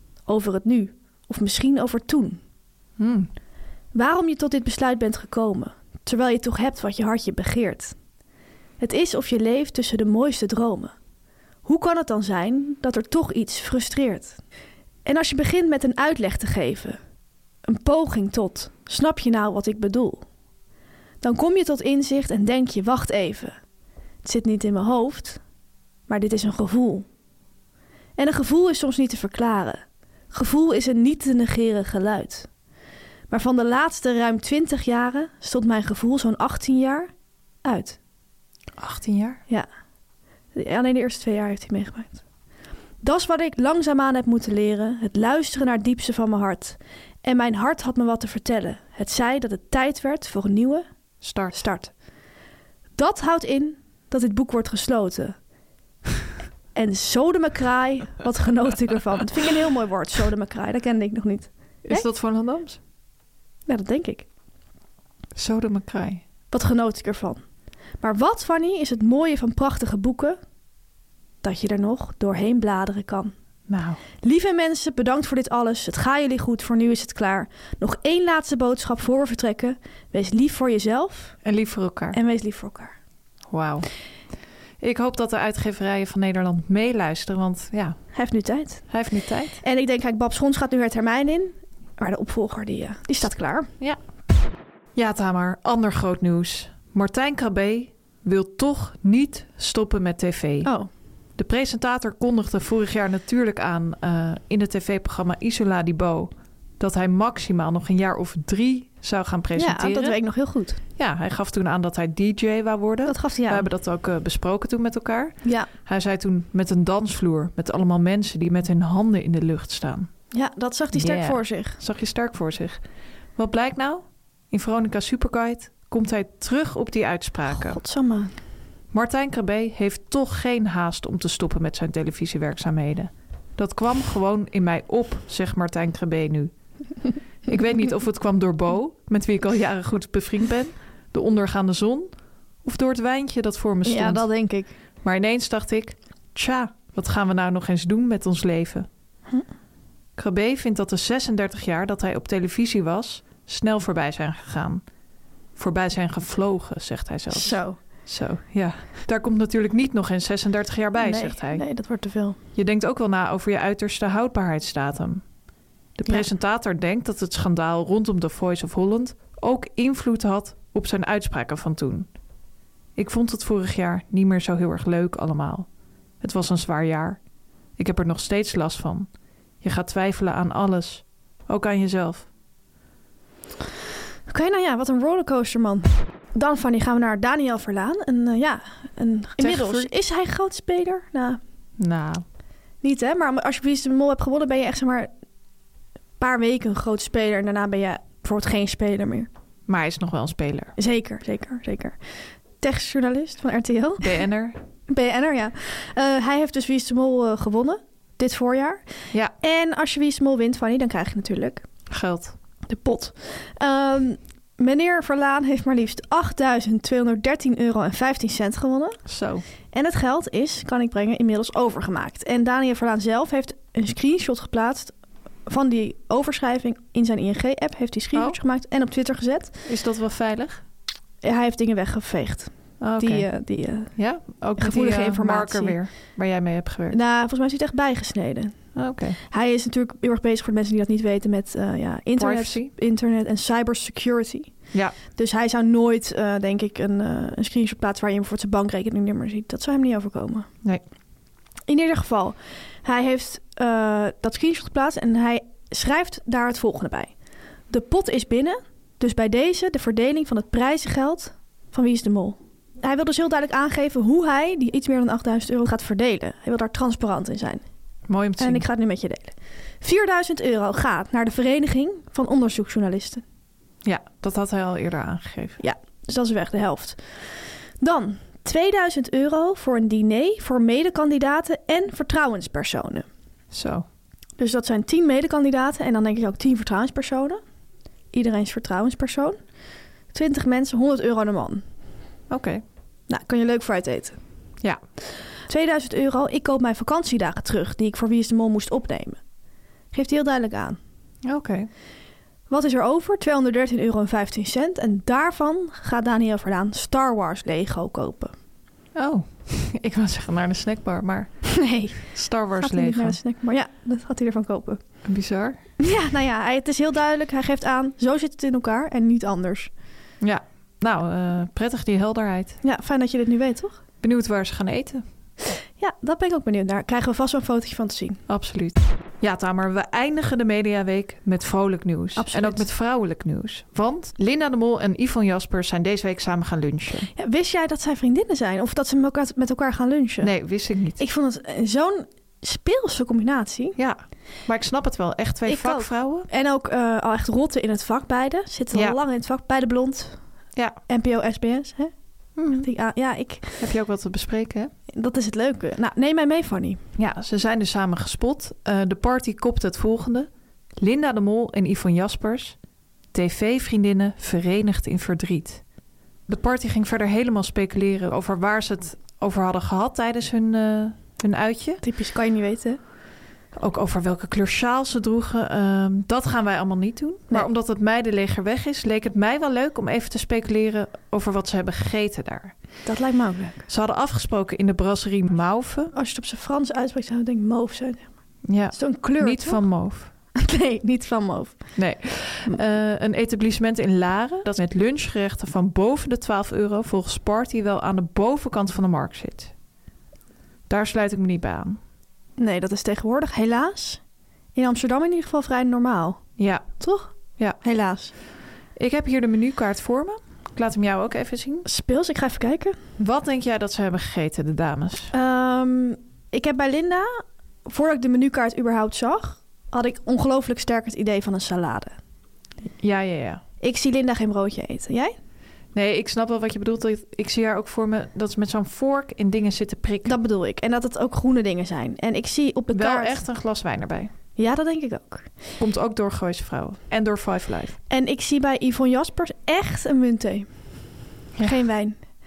Over het nu of misschien over toen? Waarom je tot dit besluit bent gekomen, terwijl je toch hebt wat je hartje begeert? Het is of je leeft tussen de mooiste dromen. Hoe kan het dan zijn dat er toch iets frustreert? En als je begint met een uitleg te geven, een poging tot, snap je nou wat ik bedoel? Dan kom je tot inzicht en denk je, wacht even. Het zit niet in mijn hoofd, maar dit is een gevoel. En een gevoel is soms niet te verklaren. Gevoel is een niet te negeren geluid. Maar van de laatste ruim 20 jaren stond mijn gevoel zo'n 18 jaar uit. 18 jaar? Ja. Alleen de eerste twee jaar heeft hij meegemaakt. Dat is wat ik langzaamaan heb moeten leren. Het luisteren naar het diepste van mijn hart. En mijn hart had me wat te vertellen. Het zei dat het tijd werd voor een nieuwe Start. start. Dat houdt in dat dit boek wordt gesloten. En sodemakraai, wat genoot ik ervan. Dat vind ik een heel mooi woord, sodemakraai. Dat kende ik nog niet. Is dat van Landams? Ja, dat denk ik. Sodemakraai. Wat genoot ik ervan. Maar wat, Fanny, is het mooie van prachtige boeken? Dat je er nog doorheen bladeren kan. Nou. Lieve mensen, bedankt voor dit alles. Het gaat jullie goed, voor nu is het klaar. Nog één laatste boodschap voor we vertrekken. Wees lief voor jezelf En lief voor elkaar. en wees lief voor elkaar. Wauw. Ik hoop dat de uitgeverijen van Nederland meeluisteren, want ja, Hij heeft nu tijd. hij heeft nu tijd. En ik denk, kijk, Bab Schons gaat nu haar termijn in. Maar de opvolger, die, eh, die staat klaar. Ja. Ja, Tamar, ander groot nieuws. Martijn Krabbe wil toch niet stoppen met tv. Oh, De presentator kondigde vorig jaar natuurlijk aan eh, in het tv-programma Isola Di Bo dat hij maximaal nog een jaar of drie zou gaan ja, presenteren. dat weet ik nog heel goed. Ja, hij gaf toen aan dat hij DJ wou worden. Dat gaf hij aan. We hebben dat ook eh, besproken toen met elkaar. Ja, Hij zei toen met een dansvloer met allemaal mensen die met hun handen in de lucht staan. ja dat zag hij sterk Ja. voor zich. Dat zag je sterk voor zich. Wat blijkt nou? In Veronica Superguide komt hij terug op die uitspraken. Godsamme. Martijn Krabbe heeft toch geen haast om te stoppen met zijn televisiewerkzaamheden. Dat kwam gewoon in mij op, zegt Martijn Krabbe nu. Ik weet niet of het kwam door Bo, met wie ik al jaren goed bevriend ben, de ondergaande zon, of door het wijntje dat voor me stond. Ja, dat denk ik. Maar ineens dacht ik, tja, wat gaan we nou nog eens doen met ons leven? Hm? Krabbe vindt dat de 36 jaar dat hij op televisie was, snel voorbij zijn gegaan. Voorbij zijn gevlogen, zegt hij zelf. Zo. Zo, ja. Daar komt natuurlijk niet nog eens 36 jaar bij, nee, zegt hij. Nee, dat wordt te veel. Je denkt ook wel na over je uiterste houdbaarheidsdatum. De Ja. presentator denkt dat het schandaal rondom The Voice of Holland ook invloed had op zijn uitspraken van toen. Ik vond het vorig jaar niet meer zo heel erg leuk allemaal. Het was een zwaar jaar. Ik heb er nog steeds last van. Je gaat twijfelen aan alles, ook aan jezelf. Oké, nou ja, wat een rollercoaster, man. Dan, Fanny, gaan we naar Daniel Verlaan. En eh, ja, en inmiddels Techfreak. is hij groot speler. Nou, Nou, niet hè, maar als je precies de mol hebt gewonnen... ben je echt, zeg maar, een paar weken een groot speler. En daarna ben je bijvoorbeeld geen speler meer. maar hij is nog wel een speler. Zeker, zeker, zeker. Techjournalist van RTL. BN'er. BN'er, ja. Eh, hij heeft dus Wie is de Mol eh, gewonnen. Dit voorjaar. Ja, En als je Wie is de Mol wint, Fanny, dan krijg je natuurlijk geld. de pot. Ehm, meneer Verlaan heeft maar liefst 8.213 euro en 15 cent gewonnen. Zo. En het geld is, kan ik brengen, inmiddels overgemaakt. En Daniel Verlaan zelf heeft een screenshot geplaatst van die overschrijving in zijn ING-app. Heeft hij screenshots Oh. gemaakt en op Twitter gezet. Is dat wel veilig? Ja, Hij heeft dingen weggeveegd. Oké. Die, eh, die, eh, Ja, ook Gevoelige met die, eh, informatie. marker weer, waar jij mee hebt gewerkt. nou, volgens mij is hij het echt bijgesneden. Oké. Hij is natuurlijk heel erg bezig voor de mensen die dat niet weten met eh, ja, internet, Privacy. internet en cybersecurity. Ja, Dus hij zou nooit, eh, denk ik, een, eh, een screenshot plaatsen waar je hem voor zijn bankrekeningnummer ziet. Dat zou hem niet overkomen. Nee. In ieder geval, hij heeft eh, dat screenshot geplaatst en hij schrijft daar het volgende bij. De pot is binnen, dus bij deze de verdeling van het prijzengeld van Wie is de Mol. Hij wil dus heel duidelijk aangeven hoe hij die iets meer dan 8000 euro gaat verdelen. Hij wil daar transparant in zijn. mooi om te zien. En ik ga het nu met je delen. 4000 euro gaat naar de Vereniging van Onderzoeksjournalisten. Ja, dat had hij al eerder aangegeven. Ja, dus dat is weg, de helft. Dan 2000 euro voor een diner voor medekandidaten en vertrouwenspersonen. Zo. Dus dat zijn 10 medekandidaten en dan denk ik ook 10 vertrouwenspersonen. Iedereen is vertrouwenspersoon. 20 mensen, 100 euro de man. Oké. Nou, kan je leuk voor uit eten. Ja. 2000 euro, ik koop mijn vakantiedagen terug... die ik voor Wie is de Mol moest opnemen. Geeft hij heel duidelijk aan. Oké. Wat is er over? 213 euro en 15 cent. En daarvan gaat Daniel Verdaan Star Wars Lego kopen. Oh, ik wou zeggen naar de snackbar, maar Nee, Star Wars gaat hij niet naar de Lego. snack. Maar ja, dat gaat hij ervan kopen. Bizar. Ja, nou ja, hij- het is heel duidelijk. Hij geeft aan, zo zit het in elkaar en niet anders. Ja. Nou, eh, prettig die helderheid. Ja, fijn dat je dit nu weet, toch? Benieuwd waar ze gaan eten. Ja, daar ben ik ook benieuwd naar. Krijgen we vast wel een fotootje van te zien. Absoluut. Ja, Tamer, we eindigen de Mediaweek met vrolijk nieuws. Absoluut. En ook met vrouwelijk nieuws. Want Linda de Mol en Yvonne Jaspers zijn deze week samen gaan lunchen. Ja, wist jij dat zij vriendinnen zijn? Of dat ze met elkaar, met elkaar gaan lunchen? Nee, wist ik niet. Ik vond het eh, zo'n speelse combinatie. Ja, maar ik snap het wel. Echt twee Ik vakvrouwen. En ook eh, al echt rotten in het vak, beide. Zitten Ja. al lang in het vak, beide blond. Ja. NPO, SBS, hè? Hm, Die, ah, ja, ik, Heb je ook wat te bespreken, hè? dat is het leuke. Nou, neem mij mee, Fanny. Ja, ze zijn dus samen gespot. Eh, de party kopt het volgende. Linda de Mol en Yvonne Jaspers. TV-vriendinnen verenigd in verdriet. De party ging verder helemaal speculeren over waar ze het over hadden gehad tijdens hun, eh, hun uitje. Typisch, kan je niet weten. Ook over welke kleur sjaal ze droegen. ehm, dat gaan wij allemaal niet doen. Maar Nee. omdat het meidenleger weg is, leek het mij wel leuk om even te speculeren over wat ze hebben gegeten daar. Dat lijkt me ook leuk. Ze hadden afgesproken in de brasserie Mauve. Als je het op zijn Frans uitspreekt, zou ik denken mauve zijn. Dat Ja, is toch een kleur, niet toch? van Mauve. Nee, niet van mauve. Nee. Eh, een etablissement in Laren dat met lunchgerechten van boven de 12 euro volgens Party wel aan de bovenkant van de markt zit. Daar sluit ik me niet bij aan. Nee, dat is tegenwoordig helaas in Amsterdam in ieder geval vrij normaal. Ja, Toch? Ja. Helaas. ik heb hier de menukaart voor me. Ik laat hem jou ook even zien. Speels, ik ga even kijken. Wat denk jij dat ze hebben gegeten, de dames? Ehm, ik heb bij Linda, voordat ik de menukaart überhaupt zag, had ik ongelooflijk sterk het idee van een salade. Ja, ja, ja. Ik zie Linda geen broodje eten. Jij? Nee, ik snap wel wat je bedoelt. Ik- Ik zie haar ook voor me dat ze met zo'n vork in dingen zit te prikken. Dat bedoel ik. En dat het ook groene dingen zijn. En ik zie op de wel kaart... echt een glas wijn erbij. Ja, dat denk ik ook. Komt ook door Gooise Vrouwen. En door Five Live. En ik zie bij Yvonne Jaspers echt een muntthee. Ja. Geen wijn.